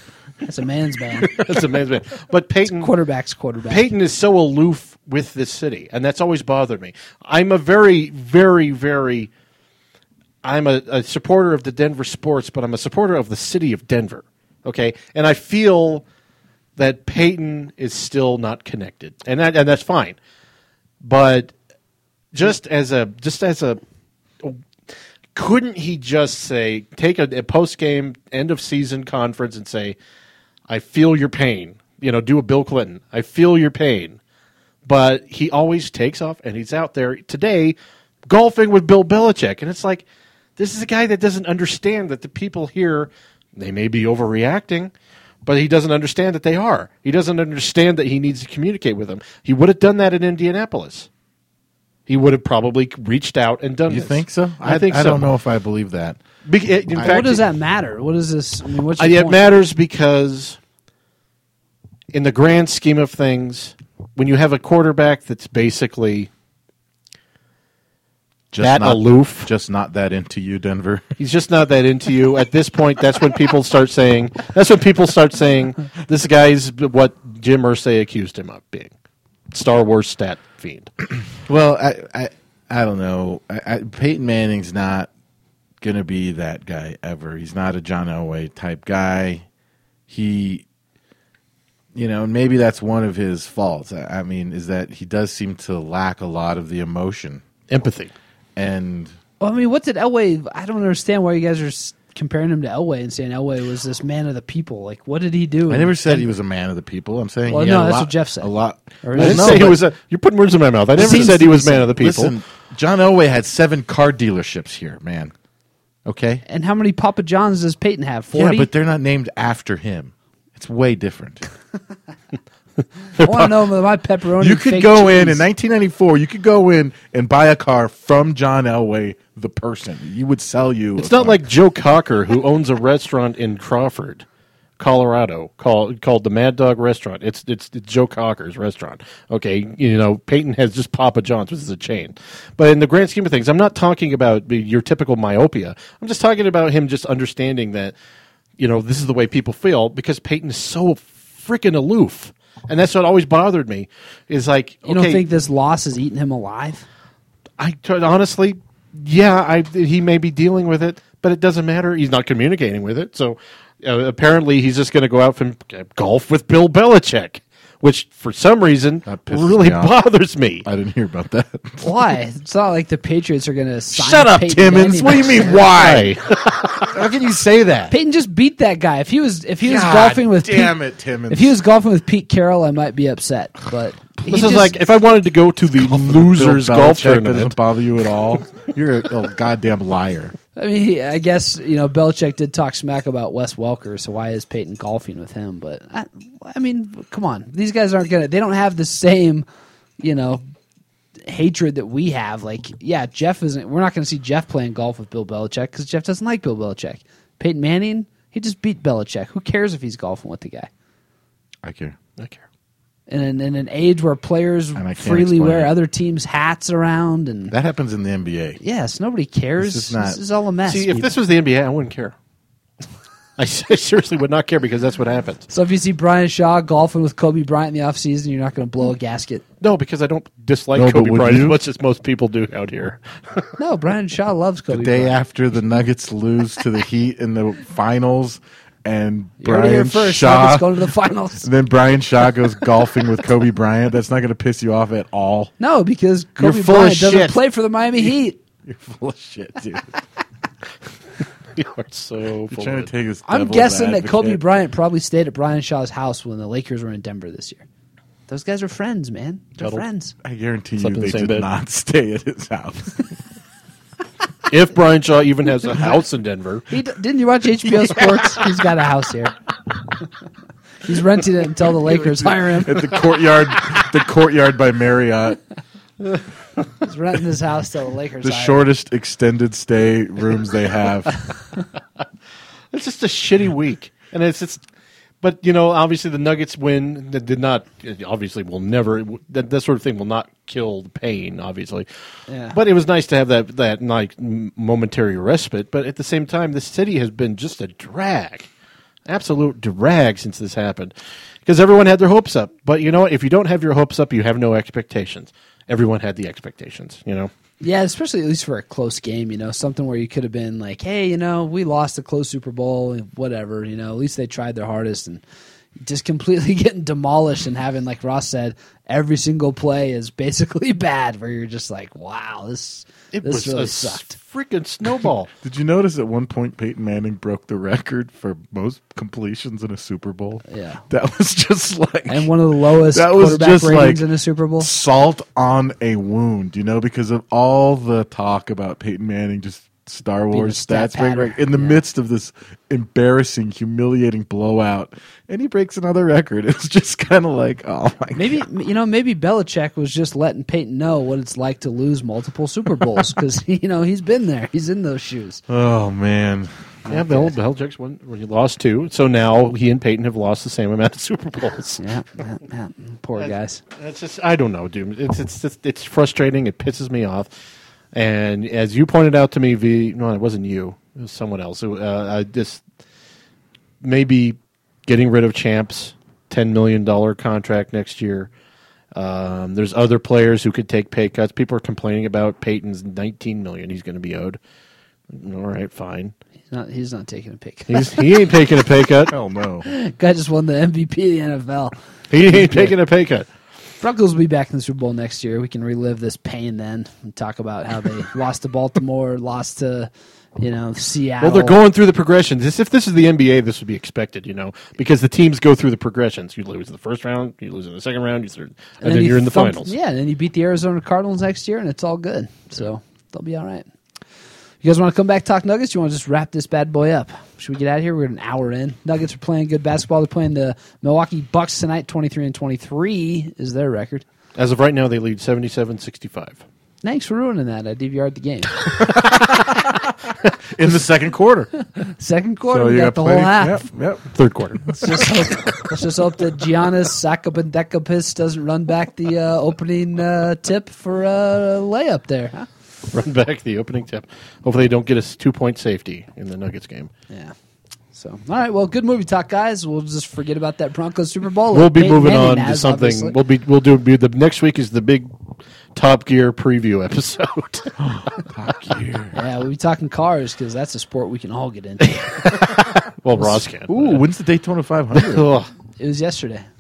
That's a man's man. That's amazing. But Peyton, Quarterback's quarterback. Peyton is so aloof with this city, and that's always bothered me. I'm a very, very, very. I'm a, a supporter of the Denver sports, but I'm a supporter of the city of Denver. Okay, and I feel that Peyton is still not connected, and that, and that's fine. But just as a just as a couldn't he just say take a, a post game end of season conference and say I feel your pain. You know, do a Bill Clinton. I feel your pain. But he always takes off and he's out there today golfing with Bill Belichick. And it's like, this is a guy that doesn't understand that the people here, they may be overreacting, but he doesn't understand that they are. He doesn't understand that he needs to communicate with them. He would have done that in Indianapolis. He would have probably reached out and done You this. think so? I, think I so. don't know if I believe that. Be- in Well, fact, what does that matter? What is this? I mean, what's I- your it point? matters because, in the grand scheme of things, when you have a quarterback that's basically Just that not, aloof, Just not that into you, Denver. he's just not that into you. At this point, that's when people start saying, that's when people start saying, this guy's what Jim Irsay accused him of being Star Wars stat fiend. Well, I, I, I don't know. I, I, Peyton Manning's not going to be that guy ever. He's not a John Elway type guy. He, you know, and maybe that's one of his faults. I, I mean, is that he does seem to lack a lot of the emotion. Empathy. And Well, I mean, what did Elway? I don't understand why you guys are s- comparing him to Elway and saying Elway was this man of the people. Like, what did he do? I never said he was a man of the people. I'm saying Well, he no, had a that's lot- what Jeff said. A lot. Or I Well, didn't no, say he but- was a, you're putting words in my mouth. I never Seems said he to was be man of the people. Listen, John Elway had seven car dealerships here, man. Okay. And how many Papa Johns does Peyton have? Forty. Yeah, but they're not named after him. It's way different. I want to know about my pepperoni. you and could fake go in cheese. in 1994. You could go in and buy a car from John Elway, the person. You would sell you. It's a not car. like Joe Cocker, who owns a restaurant in Crawford, Colorado, called called the Mad Dog Restaurant. It's it's, it's Joe Cocker's restaurant. Okay, you know Peyton has just Papa John's, which is a chain. But in the grand scheme of things, I'm not talking about the- your typical myopia. I'm just talking about him just understanding that you know this is the way people feel because Peyton is so freaking aloof, and that's what always bothered me. Is like You okay, don't think this loss is eating him alive? I t- honestly, yeah, I he may be dealing with it, but it doesn't matter. He's not communicating with it, so uh, apparently he's just going to go out and uh, golf with Bill Belichick, which for some reason That pisses really me off. bothers me. I didn't hear about that. Why? It's not like the Patriots are going to Shut up, Timmons. What do you mean? Why? How can you say that? Peyton just beat that guy. If he was if he was God golfing with damn Pete, it, Timmons. If he was golfing with Pete Carroll, I might be upset. But he This is just- like if I wanted to go to the losers Bill golf Belichick, That tournament. doesn't bother you at all. You're a a goddamn liar. I mean, he, I guess you know Belichick did talk smack about Wes Welker, so why is Peyton golfing with him? But I, I mean, come on, these guys aren't gonna. They don't have the same, you know, hatred that we have. Like, yeah, Jeff isn't. We're not gonna see Jeff playing golf with Bill Belichick because Jeff doesn't like Bill Belichick. Peyton Manning, he just beat Belichick. Who cares if he's golfing with the guy? I care. I care. And in, in an age where players And I can't freely explain wear it. other teams' hats around, and That happens in the NBA. yes, nobody cares. This This is is, not- all a mess. See, if people. this was the NBA, I wouldn't care. I seriously would not care because that's what happens. So if you see Brian Shaw golfing with Kobe Bryant in the offseason, you're not going to blow a gasket. No, because I don't dislike No, but Kobe would Bryant you? as much as most people do out here. No, Brian Shaw loves Kobe. The day uh, Bryant. after the Nuggets lose to the Heat in the finals, and You heard it here Brian first. Shaw, Nuggets going to the finals. then Brian Shaw goes golfing with Kobe Bryant. That's not going to piss you off at all. No, because You're Kobe full of Bryant doesn't shit. play for the Miami Heat. You're full of shit, dude. You are so You're full trying of to it. take this. I'm devil's guessing that advocate. Kobe Bryant probably stayed at Brian Shaw's house when the Lakers were in Denver this year. Those guys are friends, man. They're Cuddled. friends. I guarantee you, Slept in the they same did bed. not stay at his house. if Brian Shaw even has a house in Denver. He d- didn't you watch HBO Sports? He's got a house here. He's renting it until the Lakers hire him. at the courtyard, the courtyard by Marriott, He's renting his house till the Lakers the hire him. shortest extended stay rooms they have. It's just a shitty week, and it's just. But you know, obviously the Nuggets win. That did not. it Obviously, will never. That, that sort of thing will not kill the pain. Obviously, Yeah. but it was nice to have that that like m- momentary respite. But at the same time, the city has been just a drag, absolute drag since this happened, because everyone had their hopes up. But you know, what? if you don't have your hopes up, you have no expectations. Everyone had the expectations. You know, Yeah, especially at least for a close game, you know, something where you could have been like, hey, you know, we lost a close Super Bowl, whatever, you know, at least they tried their hardest and just completely getting demolished and having, like Ross said, every single play is basically bad where you're just like, wow, this, it this was really a sucked. freaking snowball. Did you notice at one point Peyton Manning broke the record for most completions in a Super Bowl? Yeah. that was just like And one of the lowest that was quarterback just ratings like in the Super Bowl. Salt on a wound, you know, because of all the talk about Peyton Manning just Star Wars stat stats break, break pattern, in the yeah. midst of this embarrassing, humiliating blowout, and he breaks another record. It's just kind of like, oh my Maybe you know, maybe Belichick was just letting Peyton know what it's like to lose multiple Super Bowls because you know he's been there, he's in those shoes. Oh man. Yeah, Bill Belichick's won. well, He lost two, so now he and Peyton have lost the same amount of Super Bowls. Yeah, yeah, yeah. poor guys. That's just I don't know, dude. It's it's just, it's frustrating. It pisses me off. And as you pointed out to me, V. No, it wasn't you. It was someone else. It, uh, I just maybe getting rid of Champs ten million dollar contract next year. Um, there's other players who could take pay cuts. People are complaining about Peyton's nineteen million he's going to be owed. All right, fine. He's not, he's not taking a pick. He's, he ain't taking a pay cut. Hell no. Guy just won the MVP of the NFL. He ain't taking a pay cut. Broncos will be back in the Super Bowl next year. We can relive this pain then and talk about how they lost to Baltimore, lost to, you know, Seattle. Well, they're going through the progressions. This, if this is the NBA, this would be expected, you know, because the teams go through the progressions. You lose in the first round, you lose in the second round, you third, and, then, he you're in the thumped- finals. Yeah, and then you beat the Arizona Cardinals next year, and it's all good. So they'll be all right. You guys want to come back talk Nuggets? You want to just wrap this bad boy up? Should we get out of here? We're an hour in. Nuggets are playing good basketball. They're playing the Milwaukee Bucks tonight. Twenty three and twenty three is their record. As of right now, they lead 77-65. Thanks for ruining that. I DVR'd the game. In the second quarter. Second quarter, we you got the whole plenty- half. Yep, yep. Third quarter. Let's just hope, let's just hope that Giannis Sakabendekapis doesn't run back the uh, opening uh, tip for a layup there. Huh? Run back the opening tip. Hopefully they don't get us two-point safety in the Nuggets game. Yeah. So, all right. Well, good movie talk, guys. We'll just forget about that Broncos Super Bowl. We'll be Peyton moving Manning on to has, something. obviously. We'll be we'll do be the next week is the big Top Gear preview episode. yeah, we'll be talking cars because that's a sport we can all get into. well, Ross can. Ooh, when's the Daytona 500? Ugh. it was yesterday.